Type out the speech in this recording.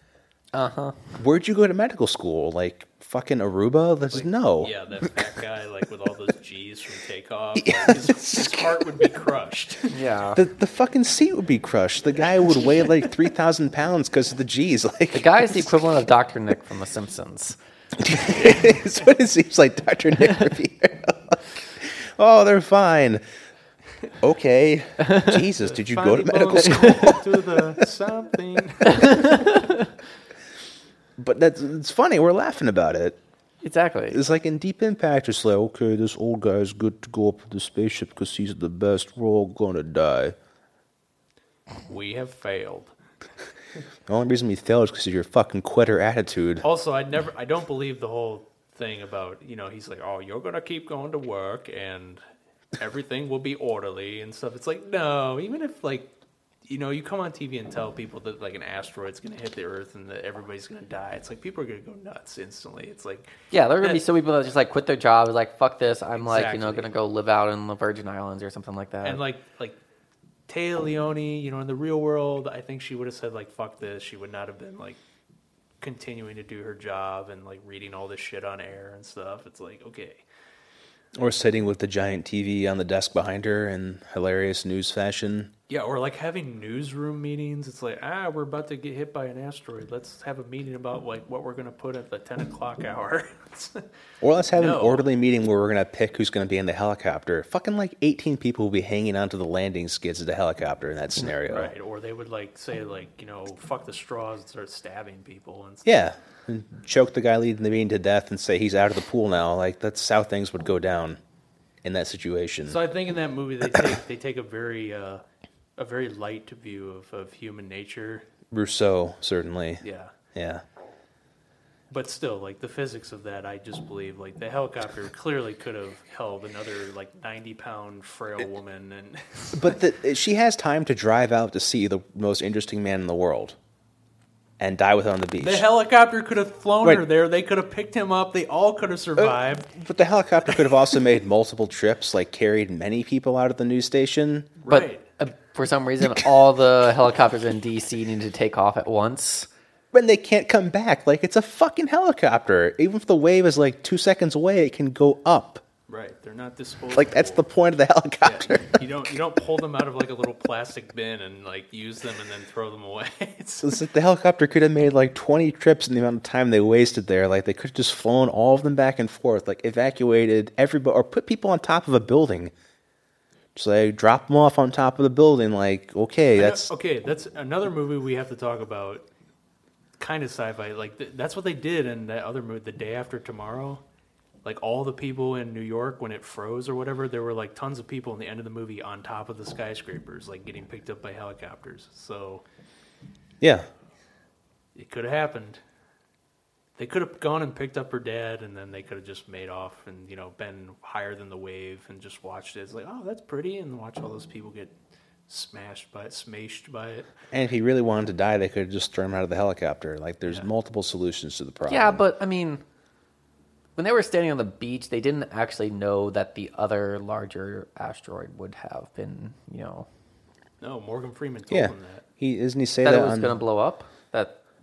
uh huh. Where'd you go to medical school? Like fucking Aruba? That's no. Yeah, that fat guy, like with all those G's from takeoff, like, his, his heart would be crushed. Yeah. The, the fucking seat would be crushed. The guy would weigh like three thousand pounds because of the G's. Like The guy is the equivalent of Doctor Nick from The Simpsons. it's what it seems like, Dr. Nick Riviere. oh, they're fine. Okay. Jesus, did you go to medical Finally bones school? to the something. But that's it's funny. We're laughing about it. Exactly. It's like in Deep Impact, it's like, okay, this old guy's good to go up with the spaceship because he's the best. We're all going to die. We have failed. The only reason we failed is because of your fucking quitter attitude. Also, I never, I don't believe the whole thing about you know he's like, oh, you're gonna keep going to work and everything will be orderly and stuff. It's like no, even if like you know you come on TV and tell people that like an asteroid's gonna hit the Earth and that everybody's gonna die, it's like people are gonna go nuts instantly. It's like Yeah, there are gonna be Yeah. some people that just like quit their jobs, like fuck this. I'm like you know Exactly. gonna go live out in the Virgin Islands or something like that. and like like Taya Leone, you know, in the real world, I think she would have said like "fuck this." She would not have been like continuing to do her job and like reading all this shit on air and stuff. It's like okay, Or sitting with the giant TV on the desk behind her in hilarious news fashion. yeah, or like having newsroom meetings. It's like ah, we're about to get hit by an asteroid. Let's have a meeting about like what we're gonna put at the ten o'clock hour. Or let's have No. an orderly meeting where we're going to pick who's going to be in the helicopter. Fucking like 18 people will be hanging onto the landing skids of the helicopter in that scenario. right, or they would like say like you know fuck the straws and start stabbing people and stuff. Yeah. And choke the guy leading the meeting to death and say he's out of the pool now. Like, that's how things would go down in that situation. So I think in that movie they take they take a very uh, a very light view of, of human nature. Rousseau, certainly. Yeah. Yeah. But still, like the physics of that, I just believe like the helicopter clearly could have held another like ninety pound frail woman, and But the, she has time to drive out to see the most interesting man in the world and die with him on the beach. the helicopter could have flown Wait. her there. They could have picked him up. They all could Uh, have survived. but the helicopter could have also made multiple trips, like carried many people out of the news station. but right. uh, for some reason, all the helicopters in DC need to take off at once. when they can't come back. Like it's a fucking helicopter. Even if the wave is like two seconds away, it can go up. Right. They're not disposable. Like that's the point of the helicopter. Yeah. You don't you don't pull them out of like a little plastic bin and like use them and then throw them away. It's- So it's like the helicopter could have made like twenty trips in the amount of time they wasted there. Like they could have just flown all of them back and forth, like evacuated everybody or put people on top of a building. Just like drop them off on top of the building. Like okay, that's okay. That's another movie we have to talk about. Kind of sci-fi, like th- that's what they did in that other movie, The Day After Tomorrow. Like all the people in New York when it froze or whatever, there were like tons of people in the end of the movie on top of the skyscrapers, like getting picked up by helicopters. So yeah. it could have happened. They could have gone and picked up her dad, and then they could have just made off and you know been higher than the wave and just watched it. It's like, oh, that's pretty, and watch all those people get smashed by it, smashed by it. And if he really wanted to die, they could have just thrown him out of the helicopter. Like there's multiple solutions to the problem. Yeah, but I mean, when they were standing on the beach, they didn't actually know that the other larger asteroid would have been, you know, No, Morgan Freeman told yeah. him that. He isn't he say that that, it was on going to blow up. That